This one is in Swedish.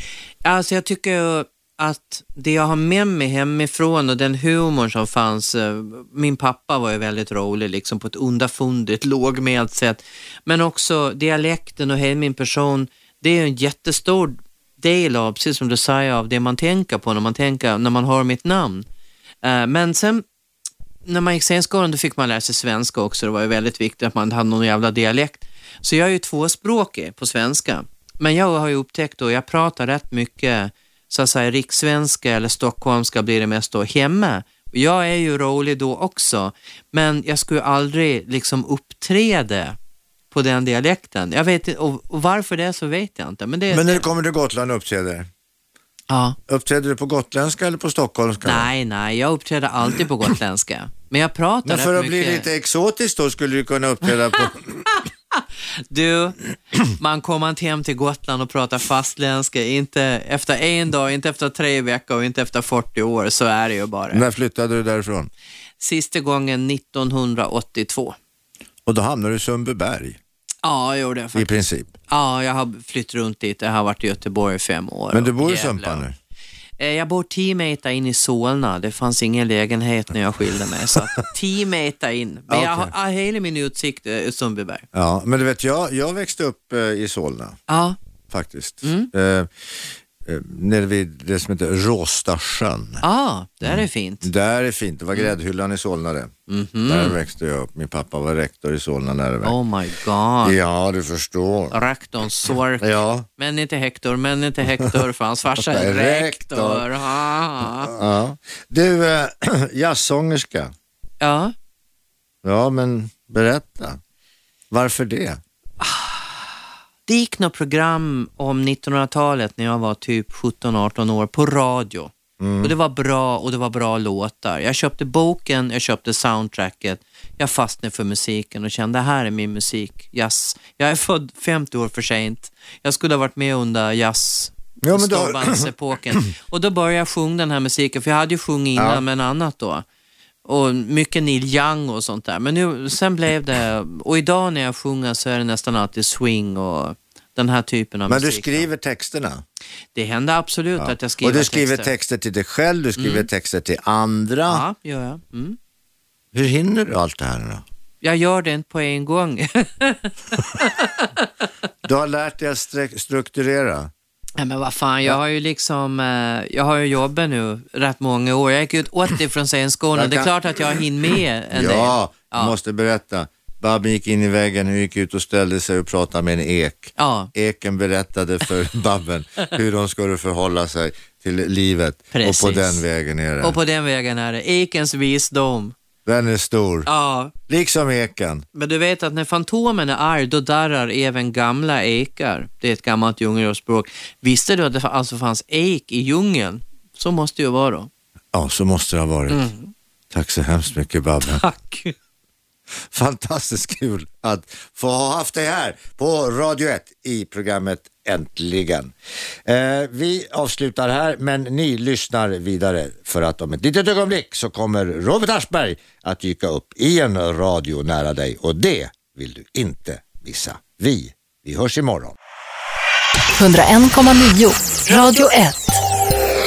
Alltså jag tycker att det jag har med mig hemifrån och den humorn som fanns. eh, Min pappa var ju väldigt rolig liksom på ett underfundigt, lågmält sätt. Men också dialekten och hela min person. Det är ju en jättestor del av, precis som du säger, av det man tänker på när man, tänker, när man har mitt namn. Eh, Men sen när man gick scenskolan då fick man lära sig svenska också. Det var ju väldigt viktigt att man hade någon jävla dialekt. Så jag är ju tvåspråkig på svenska. Men jag har ju upptäckt då, jag pratar rätt mycket så att säga rikssvenska eller stockholmska blir det mest då hemma. Och Jag är ju rolig då också, men jag skulle ju aldrig liksom uppträda på den dialekten. Jag vet inte, och, och varför det är så vet jag inte. Men det är... Men när du kommer till Gotland och uppträder, ja. uppträder du på gotländska eller på stockholmska? Nej, nej, jag uppträder alltid på gotländska. Men jag pratar Men rätt för att mycket... bli lite exotisk då skulle du kunna uppträda på... Du, man kommer inte hem till Gotland och pratar fastländska, inte efter en dag, inte efter tre veckor och inte efter 40 år, så är det ju bara. När flyttade du därifrån? Sista gången 1982. Och då hamnade du i Sundbyberg Ja, jag gjorde det i faktiskt. princip. Ja, jag har flytt runt dit. Jag har varit i Göteborg i fem år. Men du och bor i Gävle. Sumpan nu? Eh, Jag bor 10 meter in i Solna. Det fanns ingen lägenhet när jag skilde mig. Så att 10 meter in. Men jag har Okej. ah, hela min utsikt är Sundbyberg. Ja, men du vet jag, jag växte upp eh, i Solna Ja, faktiskt. Mm. Eh, eh, nere vid det som heter Råstasjön. ja det Ah, är fint. Där är fint, det var Mm. gräddhyllan i Solna det. Mhm. Där växte jag upp, min pappa var rektor i Solna läroverk. Oh my god. Ja, du förstår. Rektorn Sork. Ja, Men inte Hector, men inte Hector, för hans farsa är Rektor. rektor. Ah. ja. Du, eh, jazzsångerska. Ja. Ja, men berätta. Varför det? Det gick något program om 1900-talet när jag var typ 17-18 år på radio. Mm. Och Det var bra och det var bra låtar. Jag köpte boken, jag köpte soundtracket. Jag fastnade för musiken och kände det här är min musik. Jazz. Jag är född 50 år för sent. Jag skulle ha varit med under jazz Ja, men då- storbandsepoken. Och då började jag sjunga den här musiken, för jag hade ju sjungit innan men annat då. Och mycket Neil Young och sånt där. Men nu, sen blev det, och idag när jag sjunger så är det nästan alltid swing och den här typen av Men du musik. skriver texterna? Det händer absolut att jag skriver Och du skriver texter. Mm. texter, till dig själv, du skriver texter till andra. Ja, gör jag. Mm. Hur hinner du allt det här nu då? Jag gör det inte på en gång. Du har lärt dig att strek- strukturera. Nej men vad fan, jag har ju liksom, eh, jag har ju jobbat nu rätt många år. Jag gick ut 80 från scenskolan, Jag det är kan- klart att jag hinner med en del. Ja, jag måste berätta. Babben gick in i väggen, hon gick ut och ställde sig och pratade med en ek. Ja. Eken berättade för Babben hur de skulle förhålla sig till livet. Precis. Och på den vägen är det. Och på den vägen är det. Ekens visdom. Den är stor, Ja, liksom eken. men du vet att när Fantomen är arg, då darrar även gamla ekar. Det är ett gammalt djungelspråk. Visste du att det fa- alltså fanns ek i djungeln? Så måste det ju vara då. Ja, så måste det ha varit. Tack så hemskt mycket Babben. Tack. Fantastiskt kul att få ha haft dig här på Radio 1 i programmet Äntligen. Eh, vi avslutar här men ni lyssnar vidare för att om ett litet ögonblick så kommer Robert Aschberg att dyka upp i en radio nära dig och det vill du inte missa. Vi, vi hörs imorgon. 101,9 Radio 1.